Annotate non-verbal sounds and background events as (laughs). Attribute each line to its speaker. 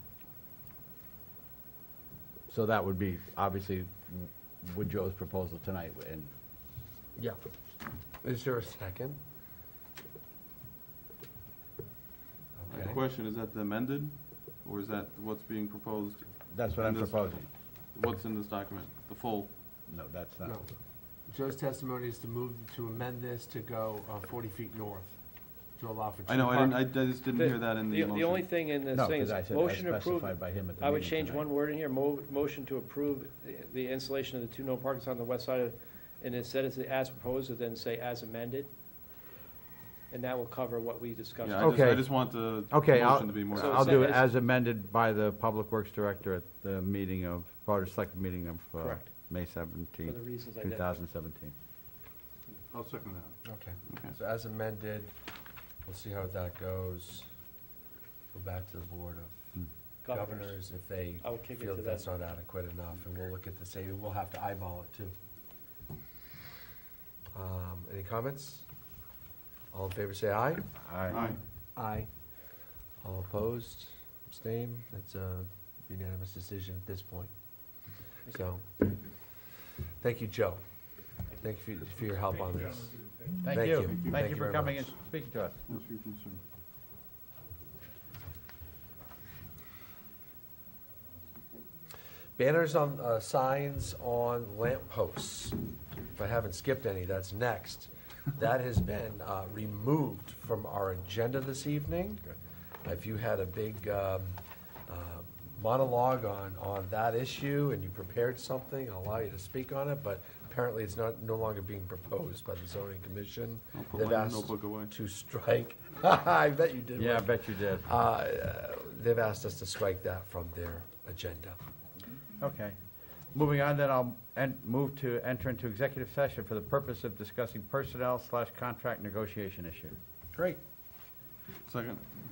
Speaker 1: So that would be, obviously, with Joe's proposal tonight, and
Speaker 2: Yeah. Is there a second?
Speaker 3: My
Speaker 2: Okay.
Speaker 3: question, is that the amended, or is that what's being proposed,
Speaker 1: that's what I'm
Speaker 3: And this-
Speaker 1: proposing.
Speaker 3: what's in this document, the full?
Speaker 1: No, that's
Speaker 2: No.
Speaker 1: not.
Speaker 2: Joe's testimony is to move, to amend this to go uh, 40 feet north, to allow for two.
Speaker 3: I know, I didn't, I
Speaker 2: park-
Speaker 3: I just didn't hear that in the motion.
Speaker 4: The only thing in this
Speaker 1: No,
Speaker 4: thing
Speaker 1: 'cause
Speaker 4: is,
Speaker 1: I said as
Speaker 4: motion approved,
Speaker 1: specified by him at the
Speaker 4: I would
Speaker 1: meeting
Speaker 4: change
Speaker 1: tonight.
Speaker 4: one word in here, mo- motion to approve the- the installation of the two no parking signs on the west side of, and instead it's as proposed, and then say as amended. And that will cover what we discussed.
Speaker 3: Yeah, I just, I
Speaker 1: Okay.
Speaker 3: just want the
Speaker 1: Okay, I'll,
Speaker 3: motion to be more.
Speaker 4: So
Speaker 1: I'll do it
Speaker 4: it's-
Speaker 1: as amended by the Public Works Director at the meeting of, Board of Select meeting of, uh,
Speaker 4: Correct.
Speaker 1: May
Speaker 4: For
Speaker 1: 17,
Speaker 4: the reasons I did.
Speaker 1: 2017.
Speaker 3: I'll second that.
Speaker 2: Okay,
Speaker 3: Okay.
Speaker 2: so as amended, we'll see how that goes. Go back to the Board of
Speaker 4: Governors.
Speaker 2: Governors if they
Speaker 4: I will kick it
Speaker 2: feel
Speaker 4: to them.
Speaker 2: that that's not adequate enough, and we'll look at the same, we'll have to eyeball it too. Um, Any comments? All in favor, say aye.
Speaker 3: Aye.
Speaker 2: Aye. All opposed, abstain, that's a unanimous decision at this point. So, thank you, Joe. Thank you for- for your help on this. Thank
Speaker 1: Thank
Speaker 2: you.
Speaker 1: you.
Speaker 2: Thank
Speaker 1: Thank you
Speaker 2: you
Speaker 1: for
Speaker 2: very
Speaker 1: coming and
Speaker 2: much.
Speaker 1: speaking to us.
Speaker 3: What's your concern?
Speaker 2: Banners on, uh, signs on lamp posts. If I haven't skipped any, that's next. That has been, uh, removed from our agenda this evening. If you had a big, um, uh, monologue on, on that issue and you prepared something, I'll allow you to speak on it, but apparently it's not, no longer being proposed by the zoning commission.
Speaker 3: I'll put
Speaker 2: They've
Speaker 3: my
Speaker 2: asked
Speaker 3: notebook away.
Speaker 2: To strike, (laughs) I bet you did.
Speaker 1: Yeah, I
Speaker 2: Mike.
Speaker 1: bet you did.
Speaker 2: Uh, Uh, they've asked us to strike that from their agenda.
Speaker 1: Okay. Moving on, then I'll en- move to enter into executive session for the purpose of discussing personnel slash contract negotiation issue.
Speaker 2: Great.
Speaker 3: Second?